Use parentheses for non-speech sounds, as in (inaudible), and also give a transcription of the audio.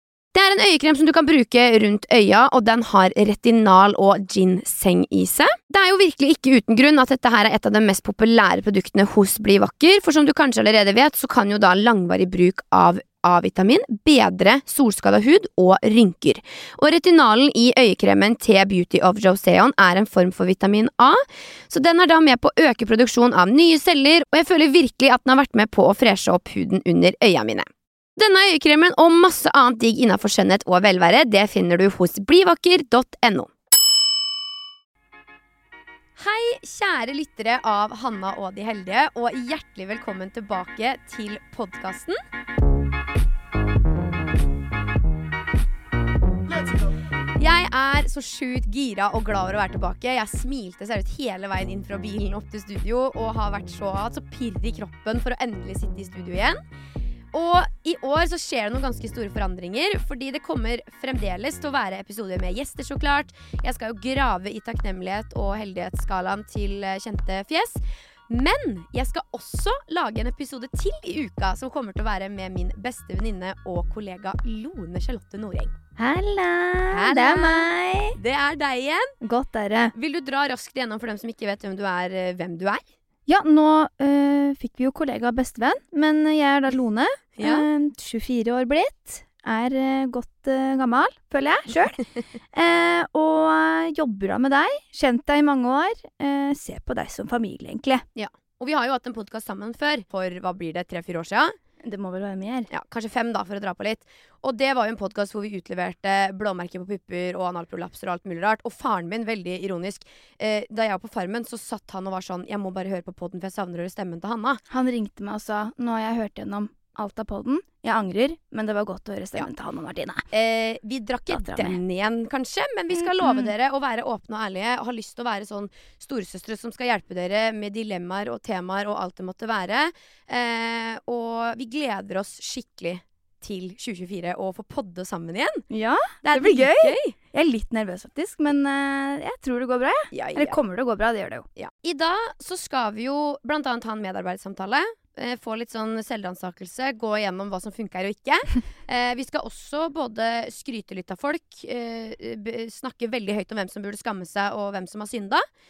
Det er en øyekrem som du kan bruke rundt øya, og den har retinal og ginseng i seg. Det er jo virkelig ikke uten grunn at dette her er et av de mest populære produktene hos Bli vakker, for som du kanskje allerede vet, så kan jo da langvarig bruk av A-vitamin bedre solskada hud og rynker. Og retinalen i øyekremen til Beauty of Joseon er en form for vitamin A, så den er da med på å øke produksjon av nye celler, og jeg føler virkelig at den har vært med på å freshe opp huden under øya mine. Denne øyekremen og masse annet digg innafor skjønnhet og velvære, det finner du hos blivakker.no. Hei, kjære lyttere av Hanna og de heldige, og hjertelig velkommen tilbake til podkasten. Jeg er så sjukt gira og glad over å være tilbake. Jeg smilte seriøst hele veien inn fra bilen opp til studio og har vært så, hatt så pirr i kroppen for å endelig sitte i studio igjen. Og i år så skjer det noen ganske store forandringer. Fordi det kommer fremdeles til å være episoder med gjester, så klart. Jeg skal jo grave i takknemlighet og heldighetsskalaen til eh, kjente fjes. Men jeg skal også lage en episode til i uka som kommer til å være med min beste venninne og kollega Lone Charlotte Noreng. Halla, det er meg. Det er deg igjen. Godt er det. Vil du dra raskt igjennom for dem som ikke vet hvem du er, eh, hvem du er? Ja, nå øh, fikk vi jo kollega og bestevenn, men jeg er da Lone. Ja. øh, 24 år blitt. Er øh, godt gammel, føler jeg sjøl. (laughs) eh, og jobber da med deg. Kjent deg i mange år. Eh, ser på deg som familie, egentlig. Ja. Og vi har jo hatt en podkast sammen før, for hva blir det, tre-fire år siden? Det må vel være mer. Ja, kanskje fem, da, for å dra på litt. Og det var jo en podkast hvor vi utleverte blåmerker på pupper og analprolapser og alt mulig rart. Og faren min, veldig ironisk, eh, da jeg var på Farmen, så satt han og var sånn Jeg må bare høre på poden, for jeg savner å høre stemmen til Hanna. Han ringte meg og sa nå har jeg hørt gjennom alt av podden. Jeg angrer, men det var godt å høre stemmen til Hanne Martine. Eh, vi drakk ikke den igjen, kanskje, men vi skal love dere å være åpne og ærlige. Har lyst til å være sånn storesøstre som skal hjelpe dere med dilemmaer og temaer og alt det måtte være. Eh, og vi gleder oss skikkelig til 2024 og få podde sammen igjen. Ja, Det, Det blir gøy. gøy. jeg er litt nervøs faktisk, men uh, jeg tror det går bra. Ja, Ja, Eller kommer det å gå bra? Det gjør det jo. Ja. I dag så skal vi jo blant annet ha en medarbeidersamtale. Eh, få litt sånn selvransakelse, gå igjennom hva som funker og ikke. (laughs) Eh, vi skal også både skryte litt av folk, eh, snakke veldig høyt om hvem som burde skamme seg, og hvem som har synda.